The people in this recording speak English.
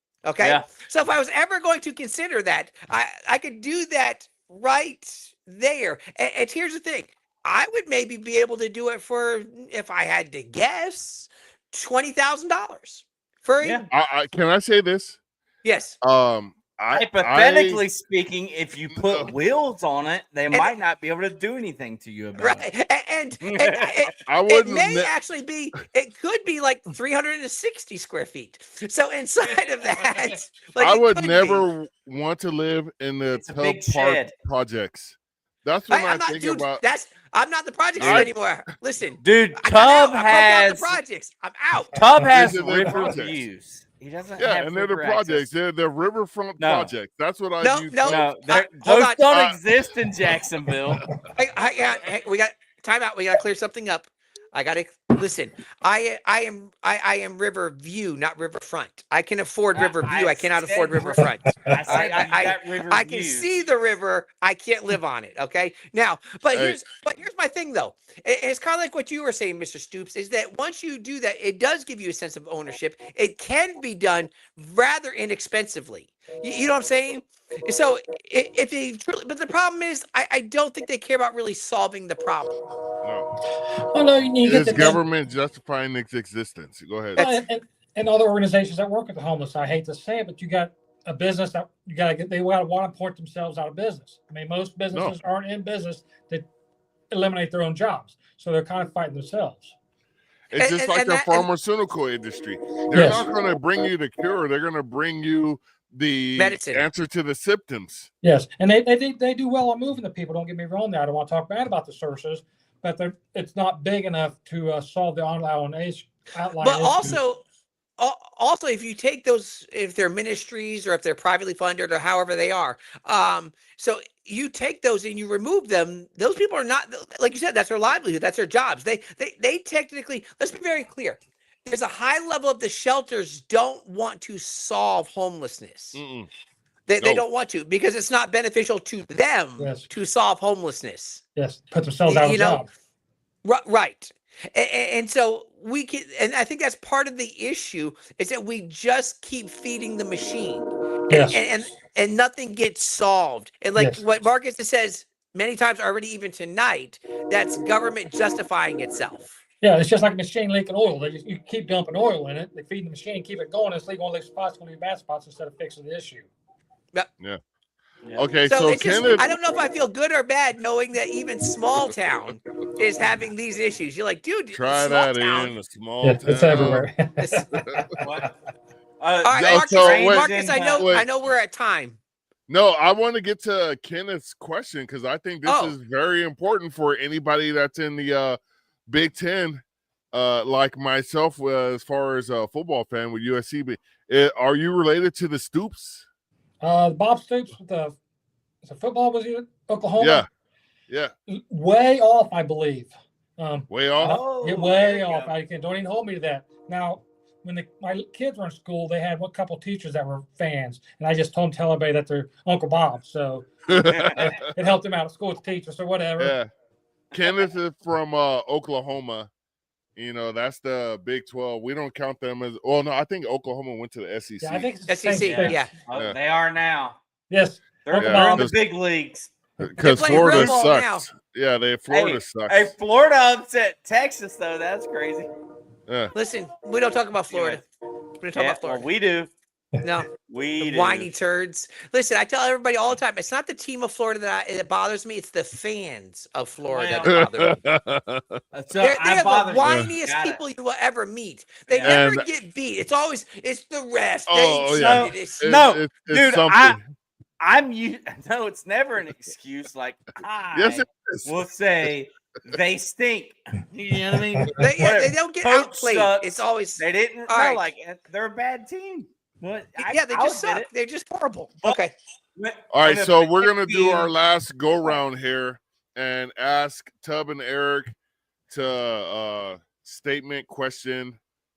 Okay. Yeah. So if I was ever going to consider that, I, I could do that right there. And, and here's the thing. I would maybe be able to do it for, if I had to guess, $20,000 for, a- Yeah. I, I can I say this? yes. Um, I Hypothetically I- speaking, if you No. put wheels on it, they might not be able to do anything to you about Right. it. A- And, and, and I, it wouldn't. may ne- actually be it could be like 360 square feet so inside of that like I it would could be. never want to live in the It's a tub big park shed. projects. That's what I, I, am not think dude, about. that's i'm not the projects I- anymore listen Dude, I got out. I broke Tub out the has projects i'm out Tub has are the river projects. views. He doesn't yeah, have and they're the river access. projects. They're the riverfront No. projects. That's what I No, use. no. No, I- they're- hold those on. don't Uh, exist in Jacksonville. I, I, got- hey, we got time out we gotta clear something up i gotta listen i i am i i am river view not riverfront i can afford I- river view I i cannot said afford river- riverfront I, said I- you I- got river I can views. see the river. I can't live on it. Okay. Now, but Hey. here's but here's my thing though. I- It's kind of like what you were saying, Mr. Stoops, is that once you do that, it does give you a sense of ownership. It can be done rather inexpensively. You, you know what I'm saying? So i- if they truly, but the problem is, I, I don't think they care about really solving the problem. No. Well, no, you, you It get is the government government justifying its existence. Go ahead. and, and, and other organizations that work with the homeless. I hate to say it, but you got a business that you got to get. They gotta want to port themselves out of business. I mean, most businesses aren't in business to eliminate their own jobs, so they're kind of fighting themselves. It's And- just and- like and the that- and- pharmaceutical industry. They're Yes. not going to bring you the cure. They're going to bring you the Medicine. answer to the symptoms. Yes, and they they, they, they do well on moving the people. Don't get me wrong. There, I don't want to talk bad about the services, but they're it's not big enough to uh, solve the online age. outlying but issues. also al- also if you take those if they're ministries or if they're privately funded or however they are um so you take those and you remove them those people are not th- like you said that's their livelihood that's their jobs they they they technically let's be very clear there's a high level of the shelters don't want to solve homelessness Mm-mm. they, they Mm. no. don't want to because it's not beneficial to them Yes. to solve homelessness yes, put themselves out of You know, job. Ri- Right. A- a- And, so we can, and I think that's part of the issue is that we just keep feeding the machine Yes, and, and, and nothing gets solved. And like Yes. what Marcus says many times already, even tonight, that's government justifying itself. Yeah, it's just like a machine leaking oil. They just, you keep dumping oil in it, they feed the machine, keep it going. It's leaking all these spots, going to be bad spots instead of fixing the issue. Yeah. Okay, So, so, it's just, Kenneth, I don't know if I feel good or bad knowing that even small town is having these issues. You're like, dude, try small that in town. a small Yes, it's town. everywhere. this- What? Uh, All right, Yeah, Marcus, so wait- Marcus, I know, wait. I know we're at time. No, I want to get to Kenneth's question because I think this Oh. is very important for anybody that's in the uh, Big Ten, uh, like myself, uh, as far as a football fan with USC. But uh, are you related to the Stoops? uh, Bob Stoops with the, the football was he in Yeah, Oklahoma? yeah, Way off, I believe. Um, way off. Oh, get there way you off. go. I can, don't even hold me to that. Now, when the, my kids were in school, they had a couple teachers that were fans, and I just told them, tell everybody that they're Uncle Bob. So yeah. it helped them out at school with teachers or whatever. Kenneth is from uh, Oklahoma. You know, that's the Big 12. We don't count them as, well, no, I think Oklahoma went to the E SEC. Yeah, I think it's the same SEC, thing. E yeah. Oh, Yeah. They are now. Yes. They're, Yeah. they're in the Just- big leagues. Because playing Florida real ball now. sucks. Yeah, they Florida sucks. Hey, Florida upset Texas though. That's crazy. yeah. Listen, we don't talk about Florida. We don't talk Yeah, about Florida. well, we do. no, We the do. whiny turds. Listen, I tell everybody all the time, it's not the team of Florida that, I, that bothers me. It's the fans of Florida Well, that bother me. Uh, So They're, I they're the bothered you. whiniest Got it. people you will ever meet. They Yeah. never And- get beat. It's always it's the ref. Oh, they yeah. cheated, it's- It's- No, it's- it's dude, something. I- I'm you. No, it's never an excuse. Like I yes, it is. will say they stink. You know what I mean? They, yeah, they Whatever. don't get Coach outplayed. sucks. It's always They didn't. All no, right. like eh, they're a bad team. What? I- yeah, they I just would get suck. it. They're just horrible. Well, Okay. When- All when right, a so we're big gonna do our team- last go round here and ask Tub and Eric to uh statement question,